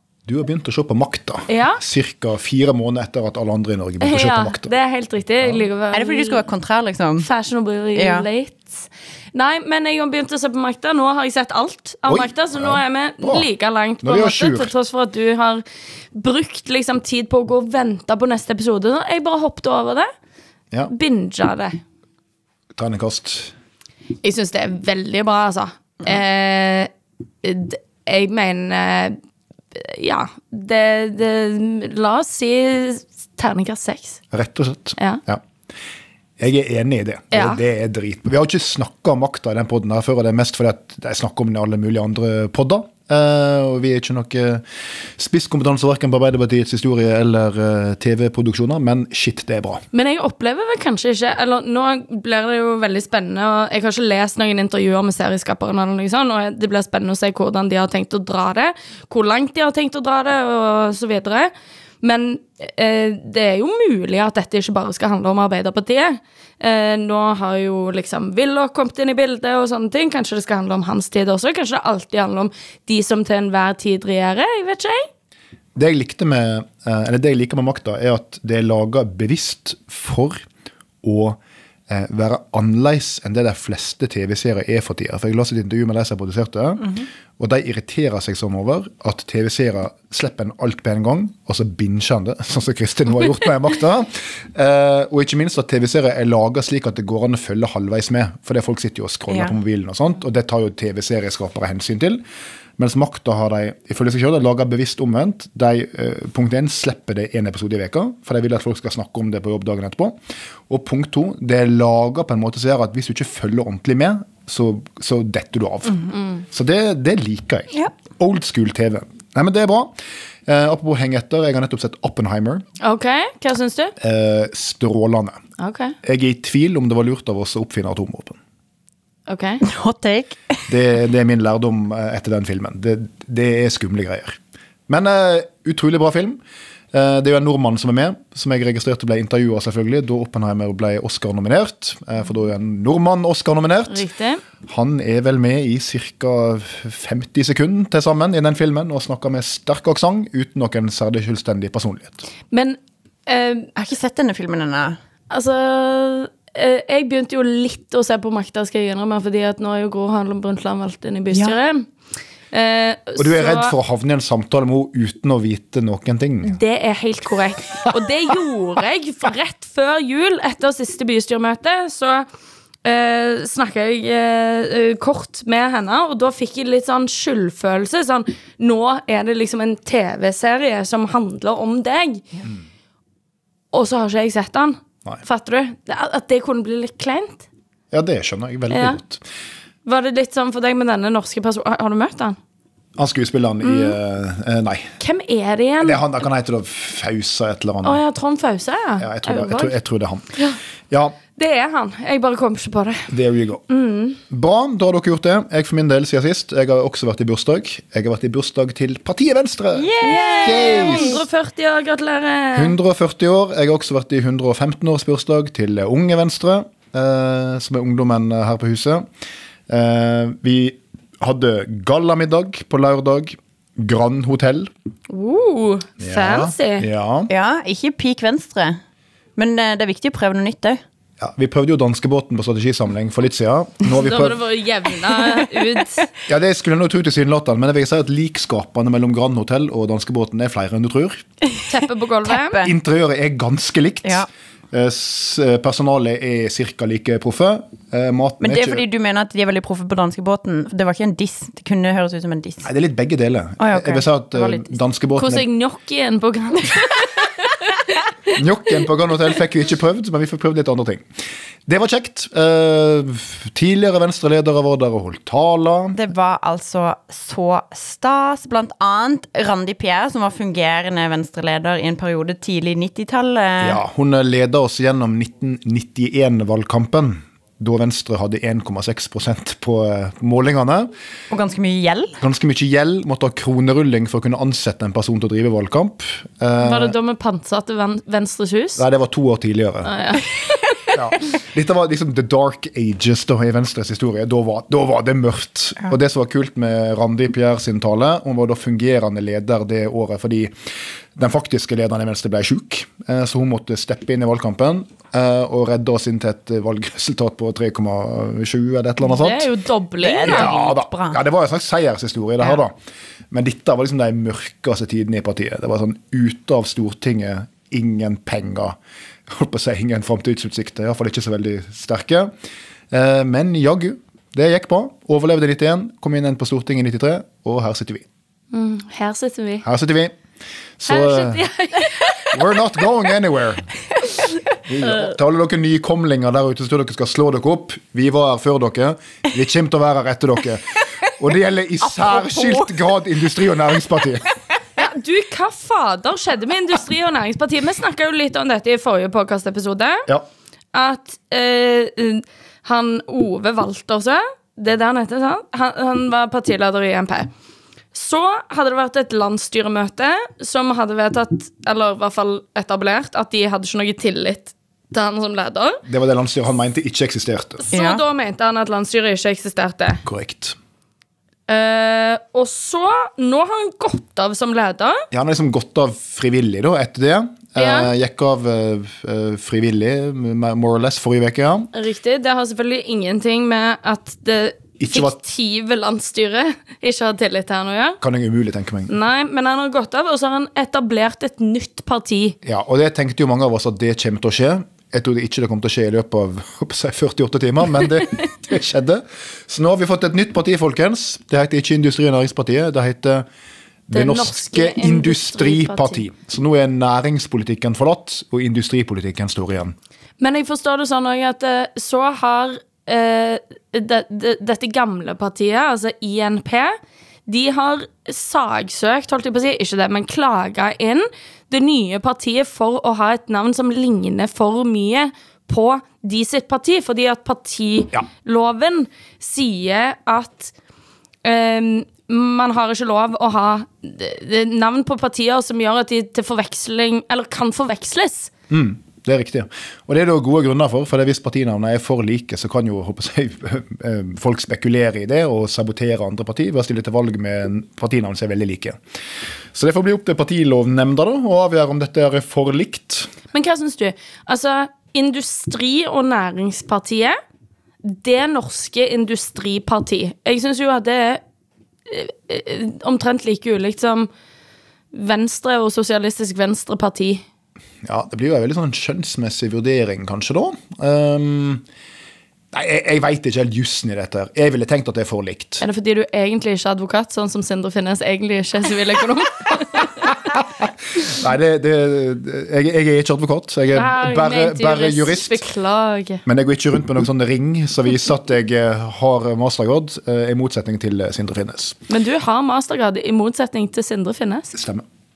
Du har begynt å se på Makta. Ja. Cirka fire måneder etter at alle andre i Norge begynte å se Ja, på Makta. det er helt riktig. Være Er det fordi du skal være kontrær, liksom? Fashion Fashionably Ja. late. Nei, men jeg har begynt å se på Makta. Nå har jeg sett alt av Makta, så nå er vi Bra. like langt. På måte. Til tross for at du har brukt liksom tid på å gå og vente på neste episode. Så jeg bare hoppet over det. Ja, Binga det. Terningkast. Jeg syns det er veldig bra, altså. Eh, jeg mener Ja, det, det La oss si terningkast seks. Rett og slett. Ja. Jeg er enig i det. Det, Ja. det er drit. Vi har ikke snakka om makta i den poden før, og det er mest fordi at jeg snakker om den i alle mulige andre podder. Eh, og vi er ikke noe spisskompetanse verken på Arbeiderpartiets historie eller uh, TV-produksjoner, men shit, det er bra. Men jeg opplever vel kanskje ikke Eller nå blir det jo veldig spennende, og jeg har ikke lest noen intervjuer med serieskaperen, eller noe sånt, og det blir spennende å se hvordan de har tenkt å dra det, hvor langt de har tenkt å dra det, og så videre. Men eh, det er jo mulig at dette ikke bare skal handle om Arbeiderpartiet. Eh, nå har jo liksom Willoch kommet inn i bildet og sånne ting. Kanskje det skal handle om hans tid også. Kanskje det alltid handler om de som til enhver tid regjerer. Jeg vet ikke, jeg. Det jeg, likte med, eh, eller det jeg liker med makta, er at det er laga bevisst for å være annerledes enn det de fleste TV-serier er for tida. For Jeg leste et intervju med de som produserte, og de irriterer seg sånn over at TV-serier slipper en alt på en gang, og så binsjer han det, sånn som Kristin nå har gjort med makta. Eh, og ikke minst at TV-serier er laga slik at det går an å følge halvveis med. For det folk sitter jo og scroller Ja. på mobilen, og sånt, og det tar jo TV-serieskapere hensyn til. Mens makta har de ifølge seg selv laga bevisst omvendt. De eh, punkt én slipper det én episode i veka, for de vil at folk skal snakke om det på jobb dagen etterpå. Og punkt to, det er laga på en måte som gjør at hvis du ikke følger ordentlig med, så, så detter du av. Så det, det liker jeg. Yep. Old school TV. Nei, men det er bra. Eh, apropos henge etter, jeg har nettopp sett Oppenheimer. Ok, hva syns du? Eh, strålende. Ok, Jeg er i tvil om det var lurt av oss å oppfinne atomvåpen. Ok. Hot take. Det, det er min lærdom eh, etter den filmen. Det, det er skumle greier. Men uh, utrolig bra film. Uh, Det er jo en nordmann som er med, som jeg registrerte ble intervjua selvfølgelig, da Oppenheimer ble Oscar-nominert. Uh, For da er en nordmann Oscar-nominert. Han er vel med i ca. 50 sekunder til sammen i den filmen og snakker med sterk aksent uten noen særlig selvstendig personlighet. Men eh, Jeg har ikke sett denne filmen ennå. altså Jeg begynte jo litt å se på Makta, skal jeg innrømme, fordi at nå er jo Gro Harlem Brundtland valgt inn i bystyret. Eh, Og du er så- redd for å havne i en samtale med henne uten å vite noen ting? Det er helt korrekt. Og det gjorde jeg for rett før jul, etter siste bystyremøte. Så eh, snakka jeg eh, kort med henne, og da fikk jeg litt sånn skyldfølelse. Sånn Nå er det liksom en TV-serie som handler om deg. Og så har ikke jeg sett den. Nei. Fatter du? At det kunne bli litt kleint. Ja, det skjønner jeg veldig Ja. godt. Var det litt sånn for deg med denne norske personen? Har du møtt han? Han skuespilleren i eh, eh, Nei. Hvem er det igjen? Det er han, han hete da Fausa et eller Å annet. ja, Trond Fause, ja. Ja, jeg, tror det, jeg, tror, jeg tror det er han. Ja, Det er han. Jeg bare kom ikke på det. there you go. Bra, da har dere gjort det. Jeg for min del siden sist. Jeg har også vært i bursdag. Jeg har vært i bursdag til partiet Venstre. Yes! 140 år, gratulerer. 140 år. Jeg har også vært i 115-årsbursdag til Unge Venstre, eh, som er ungdommen her på huset. Eh, vi hadde gallamiddag på lørdag. Grand Hotell. Uh, fancy. Ja. Ja, ikke peak venstre. Men eh, det er viktig å prøve noe nytt òg. ja. Vi prøvde jo danskebåten på strategisamling for litt siden. Nå har vi Da var prøvd det jevna ut. Ja, Det skulle jeg nå tro tilsynelatende, men jeg vil si at likskapene mellom Grand Hotell og danskebåten er flere enn du tror. Teppe på gulvet. Teppe. Interiøret er ganske likt. Ja. Eh, eh, Personalet er ca. like proffe. Eh, Maten Men det er ikke fordi du mener at de er veldig proffe på danskebåten. Det var ikke en diss. Det kunne høres ut som en diss. Nei, det er litt begge deler. Oh, ja, okay. Jeg vil si at Det Hvordan er jeg danskebåten jeg gnokkien på Njokken på Grand Hotel fikk vi ikke prøvd, men vi får prøvd litt andre ting. Det var kjekt. Eh, tidligere Venstre-ledere var der og holdt taler. Det var altså så stas. Blant annet Randi Pierre, som var fungerende venstreleder i en periode tidlig 90-tallet. Ja, hun leda oss gjennom 1991-valgkampen. Da Venstre hadde 1,6% på eh, målingene. Og ganske mye gjeld. Ganske mye gjeld. Måtte ha kronerulling for å kunne ansette en person til å drive valgkamp. Eh, Var det da vi pantsatte ven Venstres hus? Nei, det var to år tidligere. Ah, ja. Ja. Dette var liksom the dark ages da, i Venstres historie. Da var, da var det mørkt. Og det som var kult med Randi Pierre sin tale, hun var da fungerende leder det året fordi den faktiske lederen i Venstre ble sjuk, eh, så hun måtte steppe inn i valgkampen eh, og redde oss inn til et valgresultat på 3,7 eller et eller annet sånt. Det er jo dobling. Ja, da. Ja, det var en slags seiershistorie, det her, da. Men dette var liksom de mørkeste tidene i partiet. Det var sånn ute av Stortinget, ingen penger. Holdt på å si ingen framtidsutsikter, iallfall ikke så veldig sterke. Eh, men jaggu, det gikk bra. Overlevde 91, kom inn igjen på Stortinget i 93, og her sitter vi. Mm, her sitter vi. Her sitter vi. Så Her eh, sitter jeg. we're not going anywhere. Vi, til alle dere nykomlinger der ute som tror dere skal slå dere opp, vi var her før dere. Vi kommer til å være her etter dere. Og det gjelder i særskilt grad Industri- og Næringspartiet. Du, hva fader skjedde med Industri- og Næringspartiet? Vi snakka jo litt om dette i forrige podkastepisode. Ja. At eh, han Ove Waltersø, det er det han heter, sant? Han, han var partileder i MP. Så hadde det vært et landsstyremøte som hadde vedtatt, eller i hvert fall etablert, at de hadde ikke noe tillit til han som leder. Det var det landsstyret han mente ikke eksisterte. Så Ja. da mente han at landsstyret ikke eksisterte. Korrekt. Eh, og så Nå har han gått av som leder. Ja, han har liksom gått av frivillig da, etter det. Eh, Ja. gikk av eh, frivillig, more or less, forrige uke. Ja. Riktig. Det har selvfølgelig ingenting med at det Ikke fiktive landsstyret ikke har tillit til han å gjøre. Kan jeg umulig tenke meg. Nei, men han har gått av, og så har han etablert et nytt parti. Ja, og det tenkte jo mange av oss at det kommer til å skje. Jeg trodde ikke det kom til å skje i løpet av 48 timer, men det skjedde. Så nå har vi fått et nytt parti, folkens. Det heter ikke Industri- og Næringspartiet. Det heter Det, Det Norske Norske Industriparti. Så nå er næringspolitikken forlatt, og industripolitikken står igjen. Men jeg forstår det sånn også at eh, så har eh, det, det, dette gamle partiet, altså INP, de har sagsøkt, holdt jeg på å si, ikke det, men klaga inn det nye partiet for å ha et navn som ligner for mye på de sitt parti, fordi at partiloven sier at um, man har ikke lov å ha navn på partier som gjør at de til forveksling Eller kan forveksles. Det er riktig. Og det er det gode grunner for. for Hvis partinavnene er for like, så kan jo jeg, eh, folk spekulere i det og sabotere andre partier ved å stille til valg med partinavn som er veldig like. Så det får bli opp til partilovnemnda da, å avgjøre om dette er for likt. Men hva syns du? Altså, Industri- og Næringspartiet, det norske industriparti Jeg syns jo at det er eh, omtrent like ulikt som Venstre og Sosialistisk Venstreparti. Ja, Det blir jo en veldig sånn skjønnsmessig vurdering, kanskje, da. Um, nei, Jeg, jeg veit ikke helt jussen i dette. her. Jeg ville tenkt at det er for likt. Er det fordi du egentlig ikke er advokat, sånn som Sindre Finnes egentlig ikke er siviløkonom? Nei, det, det, jeg, jeg er ikke advokat. Jeg er Nei, bare, bare jurist. Beklager. Men jeg går ikke rundt med noen sånn ring som viser at jeg eh, har mastergrad, eh, i motsetning til eh, Sindre Finnes. Men du har mastergrad, i motsetning til Sindre Finnes. Stemmer.